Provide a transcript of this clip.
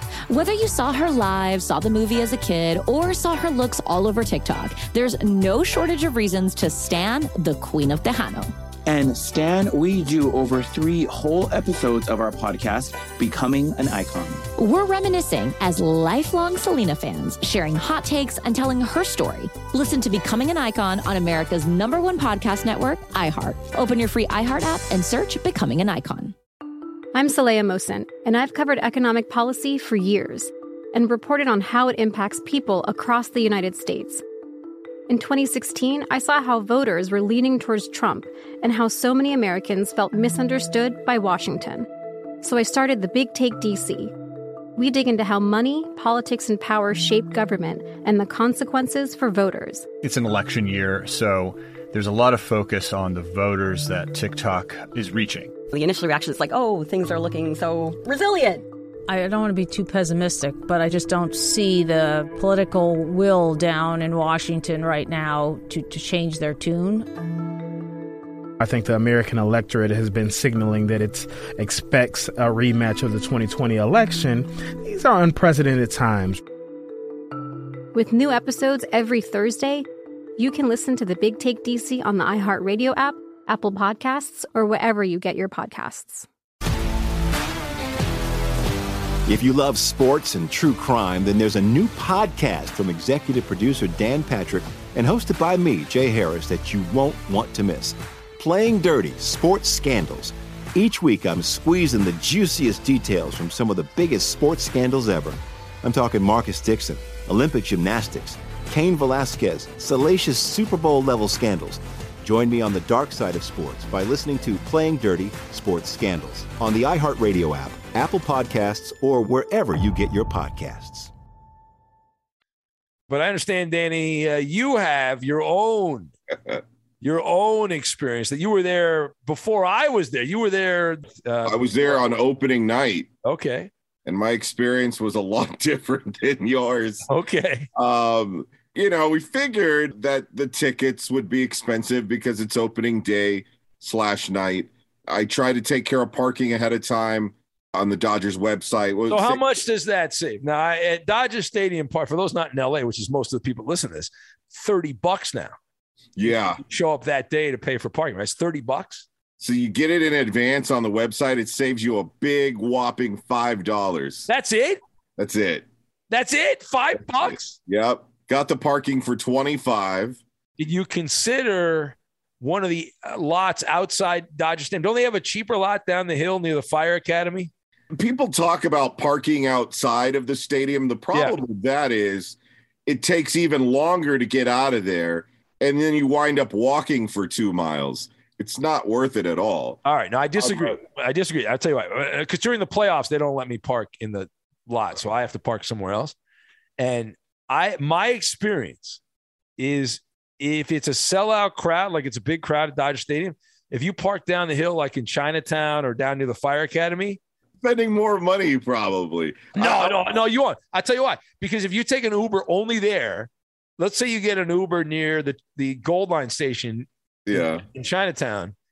Whether you saw her live, saw the movie as a kid, or saw her looks all over TikTok, there's no shortage of reasons to stan the Queen of Tejano. And Stan, we do over three whole episodes of our podcast, Becoming an Icon. We're reminiscing as lifelong Selena fans, sharing hot takes and telling her story. Listen to Becoming an Icon on America's number one podcast network, iHeart. Open your free iHeart app and search Becoming an Icon. I'm Saleha Mohsin, and I've covered economic policy for years and reported on how it impacts people across the United States. In 2016, I saw how voters were leaning towards Trump and how so many Americans felt misunderstood by Washington. So I started the Big Take DC. We dig into how money, politics, and power shape government and the consequences for voters. It's an election year, so there's a lot of focus on the voters that TikTok is reaching. The initial reaction is like, oh, things are looking so resilient. I don't want to be too pessimistic, but I just don't see the political will down in Washington right now to, to change their tune. I think the American electorate has been signaling that it expects a rematch of the 2020 election. These are unprecedented times. With new episodes every Thursday, you can listen to the Big Take DC on the iHeartRadio app, Apple Podcasts, or wherever you get your podcasts. If you love sports and true crime, then there's a new podcast from executive producer Dan Patrick and hosted by me, Jay Harris, that you won't want to miss. Playing Dirty Sports Scandals. Each week, I'm squeezing the juiciest details from some of the biggest sports scandals ever. I'm talking Marcus Dixon, Olympic gymnastics, Cain Velasquez, salacious Super Bowl level scandals. Join me on the dark side of sports by listening to Playing Dirty Sports Scandals on the iHeartRadio app, Apple Podcasts, or wherever you get your podcasts. But I understand, Danny, uh, you have your own your own experience that you were there before I was there. You were there. Uh, I was there on opening night. Okay. And my experience was a lot different than yours. Okay. Um, you know, we figured that the tickets would be expensive because it's opening day slash night. I tried to take care of parking ahead of time on the Dodgers website. So how much does that save? Now I, at Dodger Stadium Park, for those not in LA, which is most of the people listen to this, 30 bucks now. Yeah. Show up that day to pay for parking, right? It's 30 bucks. So you get it in advance on the website. It saves you a big whopping five dollars. That's it. That's it. That's it. Five bucks. Yep. Got the parking for 25. Did you consider one of the uh, lots outside Dodger Stadium? Don't they have a cheaper lot down the hill near the fire academy? People talk about parking outside of the stadium. The problem yeah. with that is it takes even longer to get out of there. And then you wind up walking for two miles. It's not worth it at all. All right. No, I disagree. Um, I disagree. I'll tell you why. because during the playoffs, they don't let me park in the lot. So I have to park somewhere else. And I, my experience is if it's a sellout crowd, like it's a big crowd at Dodger Stadium, if you park down the hill, like in Chinatown or down near the fire academy, spending more money probably. No, no, no, you won't. I'll tell you why. Because if you take an Uber only there, let's say you get an Uber near the, the Gold Line station yeah. in Chinatown